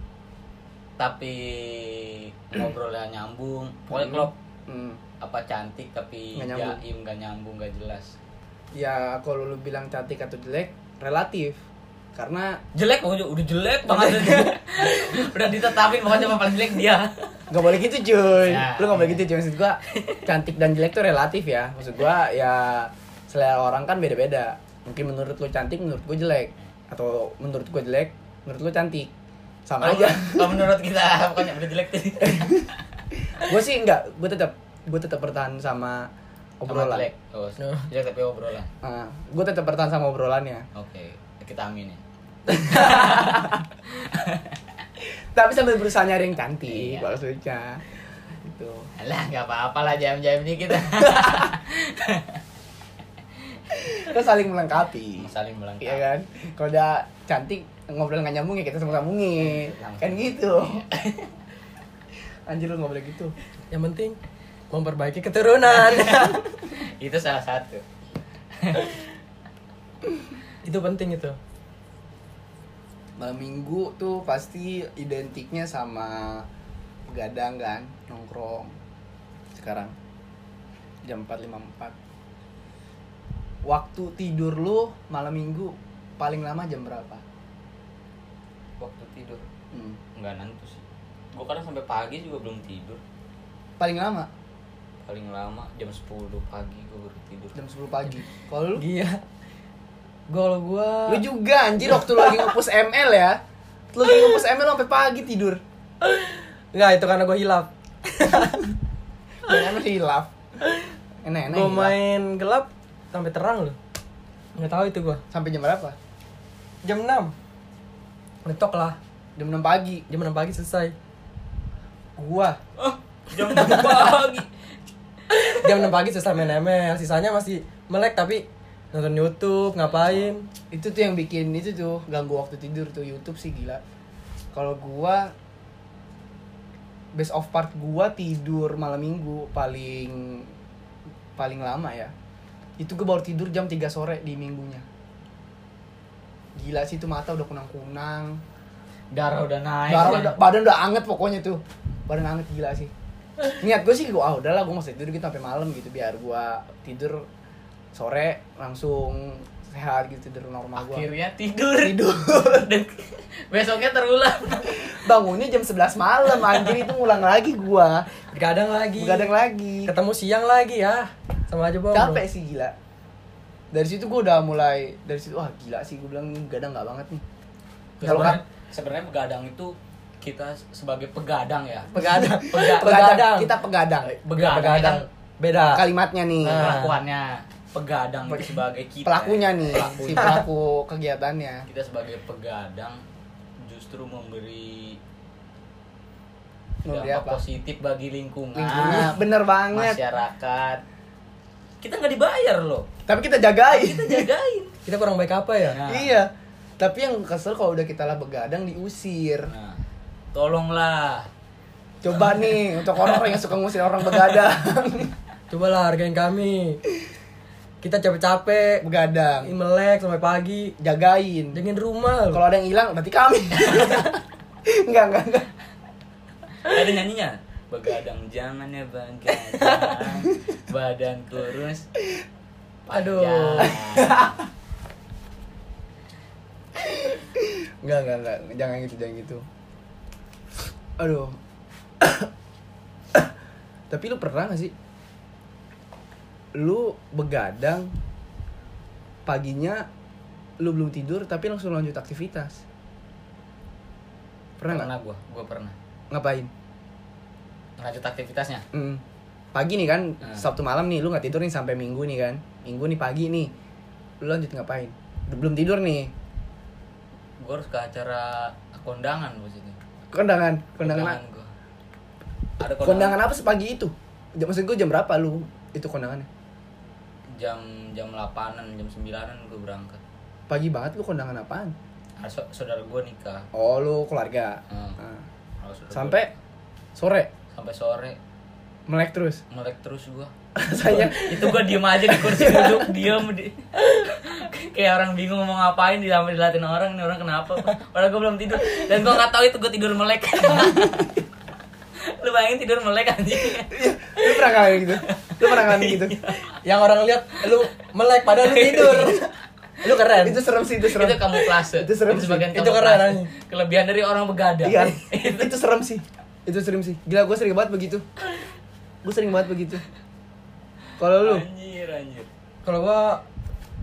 tapi ngobrolnya nyambung pokoknya kalau hmm. apa cantik tapi Nggak nyambung. jaim gak nyambung gak jelas ya kalau lu bilang cantik atau jelek relatif karena jelek pokoknya udah jelek banget udah ditetapin pokoknya yang paling jelek dia Gak boleh gitu cuy Ya. Lu gak boleh gitu cuy Maksud gua cantik dan jelek tuh relatif ya Maksud gua ya selera orang kan beda-beda Mungkin menurut lu cantik menurut gua jelek Atau menurut gua jelek menurut lu cantik Sama kalau aja kalau menurut kita pokoknya udah jelek tuh Gua sih enggak Gua tetap Gua tetap bertahan sama Sama obrolan jelek oh, jelek tapi obrolan Ah, Gua tetap bertahan sama ya. obrolannya oke kita ya. aminin Tapi sambil berusaha nyari yang cantik Iya. maksudnya Gitu alah nggak apa-apa lah jam-jam ini kita Terus saling melengkapi saling melengkapi Iya kan? Kalau udah cantik ngobrol nggak nyambung ya kita sama sambungin. Langsung. Kan gitu. Anjir lu nggak boleh gitu. yang penting memperbaiki keturunan itu salah satu itu penting itu Malam minggu tuh pasti identiknya sama begadang kan, nongkrong. Sekarang jam 4.54. Waktu tidur lu malam minggu paling lama jam berapa? waktu tidur Hmm. nggak nentu sih gue kadang sampai pagi juga belum tidur Paling lama paling lama jam 10 pagi gue baru tidur jam 10 pagi. Kalau lu? Iya. Gua kalau gua Lu juga anjir waktu lu lagi nge-push ML ya. Lu lagi nge-push ML sampai pagi tidur. enggak itu karena gua hilaf. Jangan hilaf. Enak-enak Gua hilaf. main gelap sampai terang loh. Enggak tahu itu gua. Sampai jam berapa? Jam 6. Ngetok lah. Jam 6 pagi. Jam 6 pagi selesai. Gua jam 6 pagi jam 6 pagi selesai main ML sisanya masih melek tapi nonton YouTube ngapain itu tuh yang bikin itu tuh ganggu waktu tidur tuh YouTube sih gila kalau gua best of part gua tidur malam minggu paling paling lama ya itu gua baru tidur jam 3 sore di minggunya gila sih itu mata udah kunang kunang Darah udah naik. darah kan? udah- badan udah anget pokoknya tuh badan anget gila sih niat gue sih gue ah udahlah gue masih tidur gitu sampai malam gitu biar gua tidur sore langsung sehat gitu tidur normal gua Akhirnya tidur. Tidur. Dan besoknya terulang. bangunnya jam 11 malam anjir itu ngulang lagi gua begadang lagi begadang lagi ketemu siang lagi ya sama aja bohong capek sih gila dari situ gua udah mulai dari situ wah gila sih gua bilang ini begadang nggak banget nih kalau kan Sebenarnya- sebenarnya begadang itu kita sebagai pegadang ya. begadang Pega- begadang kita pegadang Begadang. begadang Kan beda kalimatnya nih Nah. Kelakuannya pegadang itu sebagai kita. ya. pelakunya nih si Pelakunya. pelaku kegiatannya Kita sebagai pegadang justru memberi Memberi dampak apa? positif bagi lingkungan, lingkungan Ah, bener banget masyarakat. Kita nggak dibayar loh. tapi kita jagain Kita jagain. kita kurang baik apa ya Nah. iya tapi yang kesel kalau udah kita lah begadang diusir Nah, tolonglah. coba nih untuk orang-orang yang suka ngusir orang begadang cobalah hargain kami kita capek-capek begadang melek sampai pagi jagain jagain rumah loh. Kalau ada yang hilang berarti kami. enggak, enggak, enggak. Ada nyanyinya. Begadang jangan ya begadang. Badan kurus. Ya. Aduh. panjang. Enggak, enggak, enggak. Jangan gitu, jangan gitu. Aduh. Tapi lu pernah gak sih? Lu begadang paginya lu belum tidur tapi langsung lanjut aktivitas. Pernah Pernah nggak? gua, gua pernah. Ngapain? Lanjut aktivitasnya. Mm. Pagi nih kan, Hmm. Sabtu malam nih lu nggak tidur nih sampai Minggu nih kan. Minggu nih pagi nih. Lu lanjut ngapain? Belum tidur nih. Gua harus ke acara kondangan gua sini. Kondangan, kondangan. gua. Ada kondangan, Kondangan apa sepagi itu? Jam- Maksud gue jam berapa lu itu kondangannya? jam jam 8-an, jam 9-an gua berangkat. Pagi banget lu kondangan apaan? Ada so- saudara gua nikah. Oh lu keluarga. Hmm. Nah, Ada saudara Sampai sore gua- sampai sore melek terus. melek terus gua. Rasanya itu gua diem aja di kursi duduk diem di... kayak orang bingung mau ngapain di sampai dilatin orang ini orang kenapa padahal gua belum tidur dan gua nggak tahu itu gua tidur melek lu bayangin tidur melek anjing lu pernah ngalamin gitu. Lu pernah ngalamin gitu. Iya. yang orang lihat lu melek padahal lu tidur lu keren Itu serem sih, itu serem. itu kamuflase Itu serem sih. sebagian Itu keren, kamuflase. anjing. kelebihan dari orang begadang Iya, itu serem sih. Itu serem sih. Gila gue sering banget begitu. Gue sering banget begitu. Kalau lu anjir anjir kalau gua